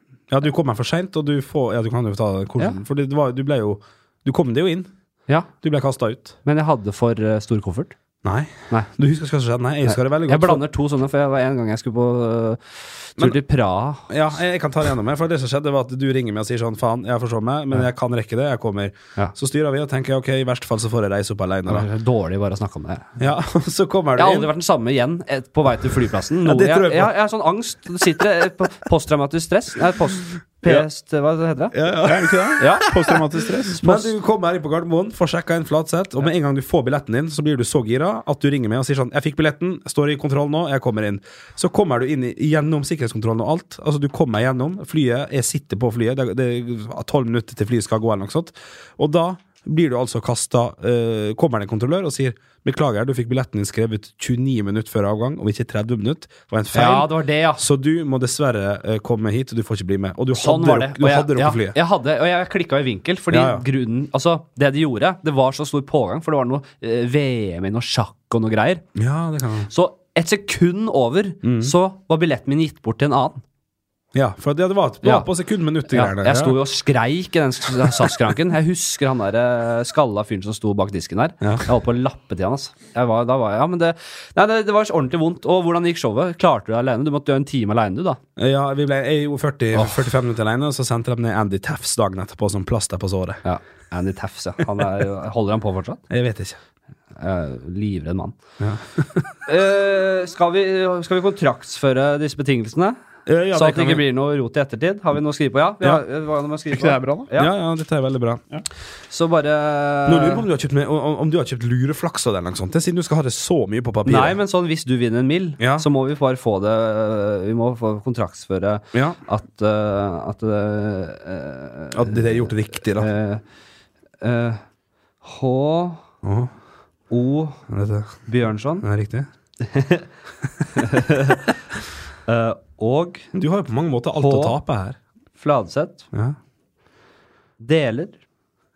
Ja, du kom her for seint, og du får Ja, du kan jo ta det hvordan Ja. For det var, du ble jo Du kom det jo inn. Ja, Du ble kasta ut. men jeg hadde for eh, stor koffert. Nei. Nei. Du husker hva som skjedde? Nei, jeg husker det veldig Jeg godt. blander to sånne, for jeg var en gang jeg skulle på eh, tur Men- til Praha. Ja, jeg jeg kan ta det gjennom meg. For det som skjedde, var at du ringer meg og sier sånn Faen, jeg forsov meg, men jeg kan rekke det. Jeg kommer. Ja. Så styrer vi og tenker ok, i verste fall så får jeg reise opp alene, Det da. var Dårlig bare å snakke om det. Ja, så Jeg kommer du har inn. aldri vært den samme igjen eh, på vei til flyplassen. Ja, Noe, det jeg, tror jeg jeg, på. jeg har sånn angst. Sitter eh, på posttraumatisk stress. Nei, post, PS, hva heter det? Ja, ja. Er det ikke det? Ja. Posttraumatisk stress. Men du kommer her inn på Gardermoen, får sjekka inn Flatseth, og med en gang du får billetten din, så blir du så gira at du ringer meg og sier sånn 'Jeg fikk billetten, står i kontroll nå, jeg kommer inn'. Så kommer du inn i- gjennom sikkerhetskontrollen og alt. Altså, du kommer gjennom flyet, jeg sitter på flyet, det det er tolv minutter til flyet skal gå, eller noe sånt. Og da blir du altså kasta Kommer det en kontrollør og sier 'Beklager, du fikk billetten din skrevet 29 minutter før avgang, og ikke 30 minutter'. Det var en feil. Ja, det var det, ja. Så du må dessverre eh, komme hit, og du får ikke bli med. Og du Sånn hadde, var det. rukk- du jeg, hadde rukket ja, flyet. jeg hadde, og jeg klikka i vinkel, fordi Ja, ja. grunnen Altså, det de gjorde, det var så stor pågang, for det var noe eh, VM i noe sjakk og noe greier. Ja, det kan jeg. Så et sekund over, Mm. så var billetten min gitt bort til en annen. Ja, for det var, det var Ja. på sekundminuttet. Ja, greiene der, jeg sto ja. jo og skreik i den SAS-skranken. Jeg husker han der eh, skalla fyren som sto bak disken der. Ja. Jeg holdt på å lappe til han, altså. Jeg var, da var jeg, ja, men det, nei, det, det var så ordentlig vondt. Og hvordan gikk showet? Klarte du deg alene? Du måtte gjøre en time alene, du, da. ja, vi ble jeg gjorde 40, 45 minutter alene, og så sendte de ned Andy Taffs dagen etterpå som plaster på såret. Ja. Andy Taffs, ja. Han er, jo- holder han på fortsatt? Jeg vet ikke. Jeg er livredd mann. Eh, skal, vi, skal vi kontraktsføre disse betingelsene? Eh, ja, så at det det kan ikke vi- blir noe rot i ettertid? Har vi noe å skrive på? Ja. Vi Ja. har- eh, hva er det man skriver ikke det på? er bra, da? Ja. Ja. ja, dette er veldig bra. Så bare Nå lurer jeg på om du har kjøpt, med, om, om du har kjøpt lureflaks av det, eller noe sånt, det er siden du skal ha det så mye på papiret. Nei, men sånn hvis du vinner en mill, Ja. så må vi bare få det øh, Vi må få kontraktsføre ja. at øh, At øh, At det er gjort riktig, da. øh, øh, H. Åh, O. dette Bjørnson det er riktig. øh, og Du har jo på mange måter alt På- å tape her. Fladseth Ja. deler